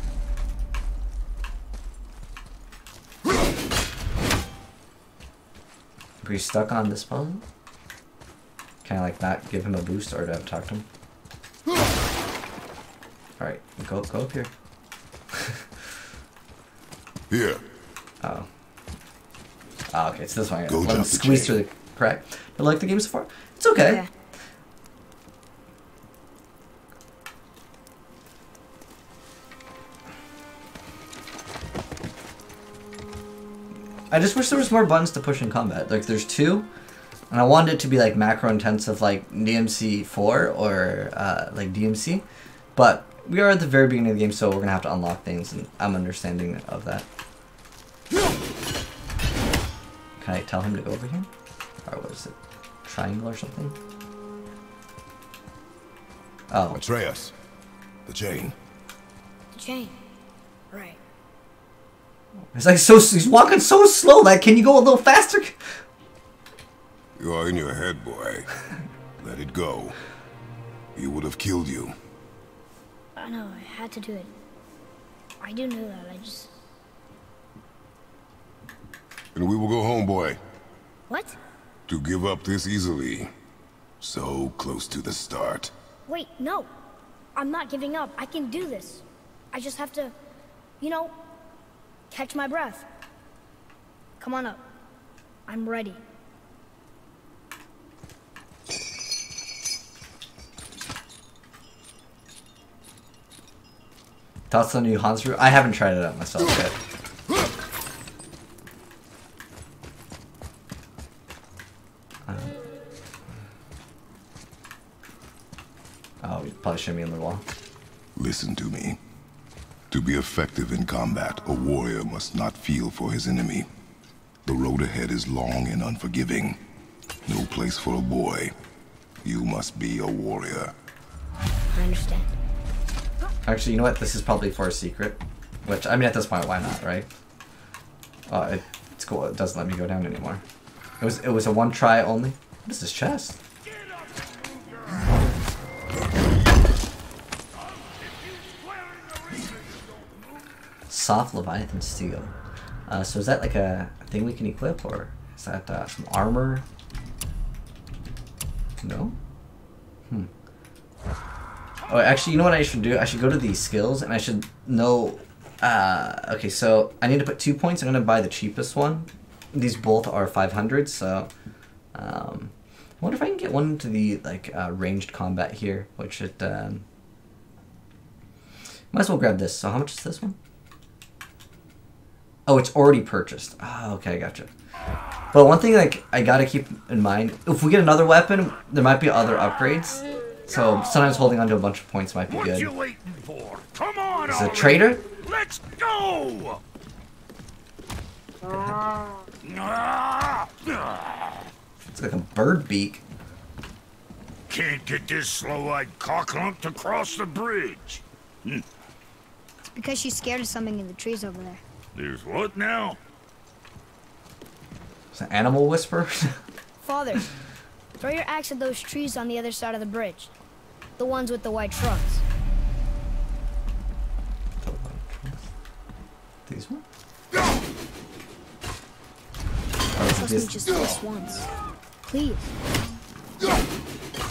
Are we stuck on this phone? Can I like not give him a boost or do I have to talk to him? Alright, go go up here. Here. Oh. Oh, okay, it's this one. Go Let him jump squeeze chain. through the crack. I like the game so far? It's okay. Yeah. I just wish there was more buttons to push in combat. Like there's two, and I wanted it to be like macro intensive like DMC four or uh, like DMC, but we are at the very beginning of the game, so we're gonna have to unlock things, and I'm understanding of that. Can I tell him to go over here, or what is it, triangle or something? Oh, Atreus. The chain. The chain. Right. it's like so. He's walking so slow. Like, can you go a little faster? You are in your head, boy. Let it go. He would have killed you. I know, I had to do it. I do know that, I just... And we will go home, boy. What? To give up this easily. So close to the start. Wait, no. I'm not giving up. I can do this. I just have to, you know, catch my breath. Come on up. I'm ready. Thoughts on the new Hansru? I haven't tried it out myself yet. Uh, Oh, we probably shouldn't be in the wall. Listen to me. To be effective in combat, a warrior must not feel for his enemy. The road ahead is long and unforgiving. No place for a boy. You must be a warrior. I understand. Actually, you know what? This is probably for a secret. Which, I mean, at this point, why not, right? Oh, it, it's cool. It doesn't let me go down anymore. It was it was a one try only. What is this chest? soft Leviathan steel. Uh, so is that like a, a thing we can equip, or is that uh, some armor? No? Hmm. Oh, actually, you know what I should do? I should go to these skills, and I should know... Uh, okay, so I need to put two points. I'm to buy the cheapest one. These both are 500, so... Um, I wonder if I can get one to the, like, uh, ranged combat here, which it... Um, might as well grab this. So how much is this one? Oh, it's already purchased. Oh, okay, I gotcha. But one thing like I gotta keep in mind, if we get another weapon, there might be other upgrades. So sometimes holding on to a bunch of points might be What good. you waiting for? Come on, Is a already. trader? Let's go! It's like a bird beak. Can't get this slow-eyed cocklump to cross the bridge. It's because she's scared of something in the trees over there. There's what now? It's an animal whisper. Father, throw your axe at those trees on the other side of the bridge. The ones with the white trunks. These ones? Oh, me just this once. Please.